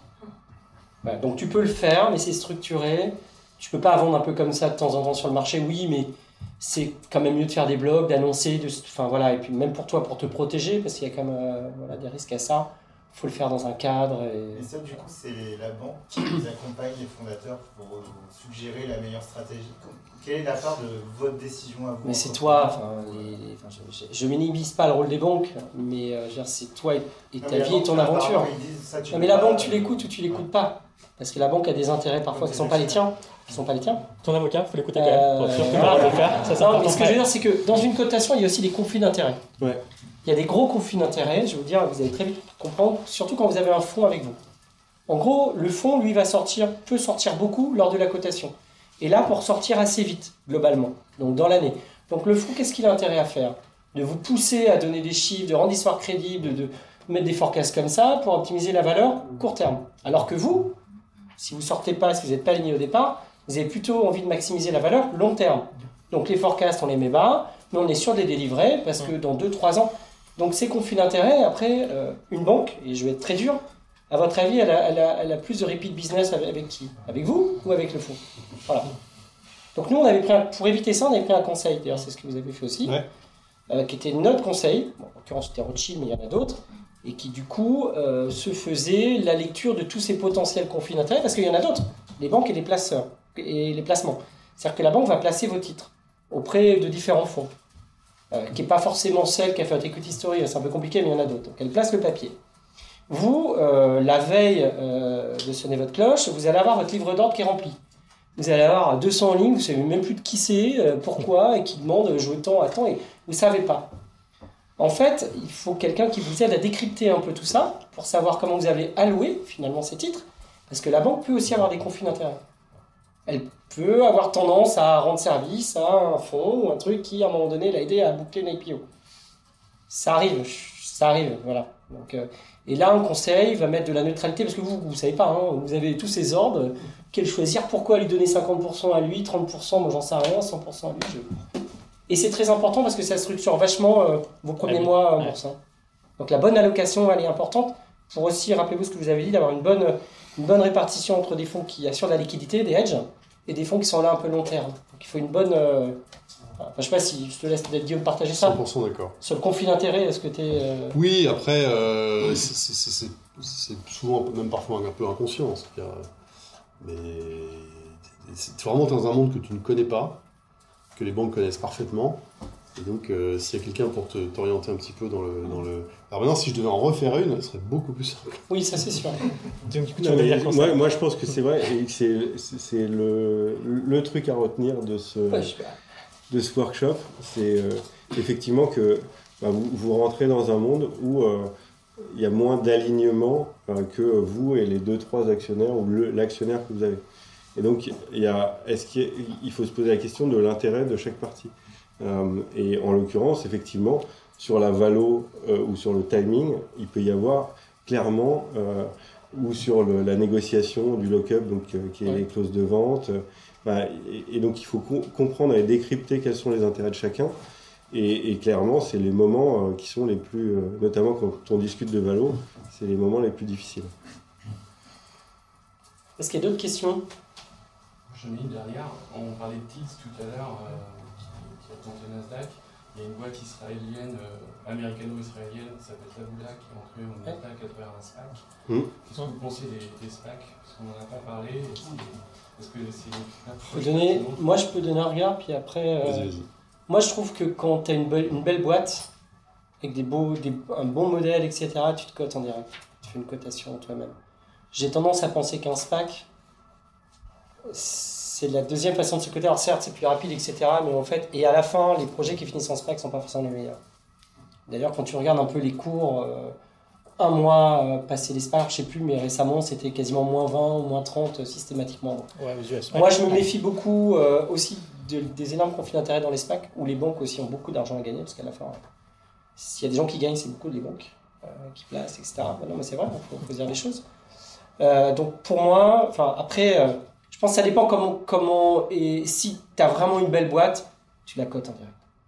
Donc tu peux le faire, mais c'est structuré. Tu peux pas vendre un peu comme ça de temps en temps sur le marché, oui, mais c'est quand même mieux de faire des blogs, d'annoncer, de, enfin voilà, et puis même pour toi, pour te protéger, parce qu'il y a quand même euh, voilà, des risques à ça. Il faut le faire dans un cadre. Et... Et ça, du coup, c'est la banque qui vous accompagne, les fondateurs, pour vous suggérer la meilleure stratégie. Quelle est la part de votre décision à vous Mais c'est toi, enfin, les- les- enfin, je, je, je minimise pas le rôle des banques, mais euh, c'est toi et, ta vie et ton aventure. ça, Non, mais la pas, banque, tu euh, l'écoutes ou tu l'écoutes pas. Parce que la banque a des intérêts parfois qui ne sont pas les tiens. Qui sont pas les tiens. Ton avocat, faut l'écouter quand même, pour être sûr que Euh, voilà. faire. Ça, c'est Non, mais important. ce que je veux dire, c'est que dans une cotation, il y a aussi des conflits d'intérêts. Ouais. Il y a des gros conflits d'intérêts, je vais vous dire, vous allez très vite comprendre, surtout quand vous avez un fonds avec vous. En gros, le fonds, lui, va sortir, peut sortir beaucoup lors de la cotation. Et là, pour sortir assez vite, globalement, donc dans l'année. Donc le fonds, qu'est-ce qu'il a intérêt à faire? De vous pousser à donner des chiffres, de rendre l'histoire crédible, de mettre des forecasts comme ça pour optimiser la valeur court terme. Alors que vous, si vous sortez pas, si vous n'êtes pas aligné au départ, vous avez plutôt envie de maximiser la valeur long terme. Donc les forecasts, on les met bas, mais on est sûr de les délivrer parce que dans 2-3 ans. Donc ces conflits d'intérêts, après, euh, une banque, et je vais être très dur, à votre avis, elle a, elle a- elle a plus de repeat business avec, avec qui? Avec vous ou avec le fonds? Voilà. Donc nous, on avait pris un- pour éviter ça, on avait pris un conseil, d'ailleurs c'est ce que vous avez fait aussi, Ouais. euh, qui était notre conseil, bon, en l'occurrence c'était Rothschild, mais il y en a d'autres, et qui du coup euh, se faisait la lecture de tous ces potentiels conflits d'intérêts, parce qu'il y en a d'autres, les banques et les placeurs, et les placements. C'est-à-dire que la banque va placer vos titres auprès de différents fonds, euh, qui n'est pas forcément celle qui a fait equity story, c'est un peu compliqué, mais il y en a d'autres. Donc elle place le papier. Vous, euh, la veille euh, de sonner votre cloche, vous allez avoir votre livre d'ordre qui est rempli. Vous allez avoir 200 lignes, vous savez même plus de qui c'est, pourquoi, et qui demande je veux tant, attends, et vous ne savez pas. En fait, il faut quelqu'un qui vous aide à décrypter un peu tout ça pour savoir comment vous avez alloué finalement ces titres, parce que la banque peut aussi avoir des conflits d'intérêts. Elle peut avoir tendance à rendre service à un fonds ou un truc qui, à un moment donné, l'a aidé à boucler une IPO. Ça arrive, ça arrive, voilà. Donc, euh, et là, un conseil va mettre de la neutralité, parce que vous, vous savez pas, hein, vous avez tous ces ordres, quel choisir, pourquoi lui donner 50% à lui, 30%, moi j'en sais rien, 100% à lui. je- Et c'est très important parce que ça structure vachement euh, vos premiers Ah oui, mois en bourse. hein. Donc la bonne allocation, elle est importante pour aussi, rappelez-vous ce que vous avez dit, d'avoir une bonne, une bonne répartition entre des fonds qui assurent la liquidité, des hedges, et des fonds qui sont là un peu long terme. Donc il faut une bonne. euh, Enfin, je sais pas si je te laisse peut-être Guillaume partager ça. 100% d'accord. Sur le conflit d'intérêts, est-ce que tu es. Oui, après, euh, c'est- souvent, même parfois un peu inconscient. euh, Mais c'est vraiment dans un monde que tu ne connais pas, que les banques connaissent parfaitement. Et donc, euh, s'il y a quelqu'un pour te- t'orienter un petit peu dans le, dans le. Alors maintenant, si je devais en refaire une, ce serait beaucoup plus simple. Oui, ça c'est sûr. Donc, du coup, tu Non, vas mais moi, moi, je pense que c'est vrai et que c'est le, le truc à retenir de ce, Ouais, de ce workshop. C'est euh, effectivement que bah, vous, vous rentrez dans un monde où euh, il y a moins d'alignement euh, que vous et les deux, trois actionnaires ou le- l'actionnaire que vous avez. Et donc, il, y a, est-ce qu'il y a- il faut se poser la question de l'intérêt de chaque partie. Euh, et en l'occurrence, effectivement, sur la valo euh, ou sur le timing, il peut y avoir clairement, euh, ou sur le- la négociation du lock-up, donc, euh, qui est Ouais. les clauses de vente. euh, bah, et, et donc, il faut com- comprendre et décrypter quels sont les intérêts de chacun. Et, et clairement, c'est les moments euh, qui sont les plus, euh, notamment quand on discute de valo, c'est les moments les plus difficiles. Est-ce qu'il y a d'autres questions? J'en ai une dernière. On parlait de TILS tout à l'heure, euh, Nasdaq. Il y a une boîte israélienne, euh, américano-israélienne, qui s'appelle Taboola, qui est entrée au Nasdaq à travers un SPAC. Hmm. Qu'est-ce que vous pensez des, des SPAC? Parce qu'on n'en a pas parlé. Est-ce que c'est une donner, moi, je peux donner un regard, puis après. euh, Vas-y, vas-y. Moi, je trouve que quand tu as une, belle- une belle boîte, avec des beaux, des- un bon modèle, etc., tu te cotes en direct. Tu fais une cotation toi-même. J'ai tendance à penser qu'un SPAC, c'est la deuxième façon de se coter. Alors certes, c'est plus rapide, etc., mais en fait, et à la fin, les projets qui finissent en SPAC sont pas forcément les meilleurs. D'ailleurs, quand tu regardes un peu les cours, euh, un mois euh, passé les SPAC, je sais plus, mais récemment, c'était quasiment moins 20 ou moins 30 euh, systématiquement. Ouais, aux US. ouais. Moi, je me méfie beaucoup aussi de- des énormes conflits d'intérêts dans les SPAC, où les banques aussi ont beaucoup d'argent à gagner, parce qu'à la fin, s'il y a des gens qui gagnent, c'est beaucoup les banques qui placent, etc. Bah non, mais c'est vrai, il faut, faut dire les choses. Donc pour moi, enfin après, je pense que ça dépend comment, comment et si tu as vraiment une belle boîte, tu la cotes en direct.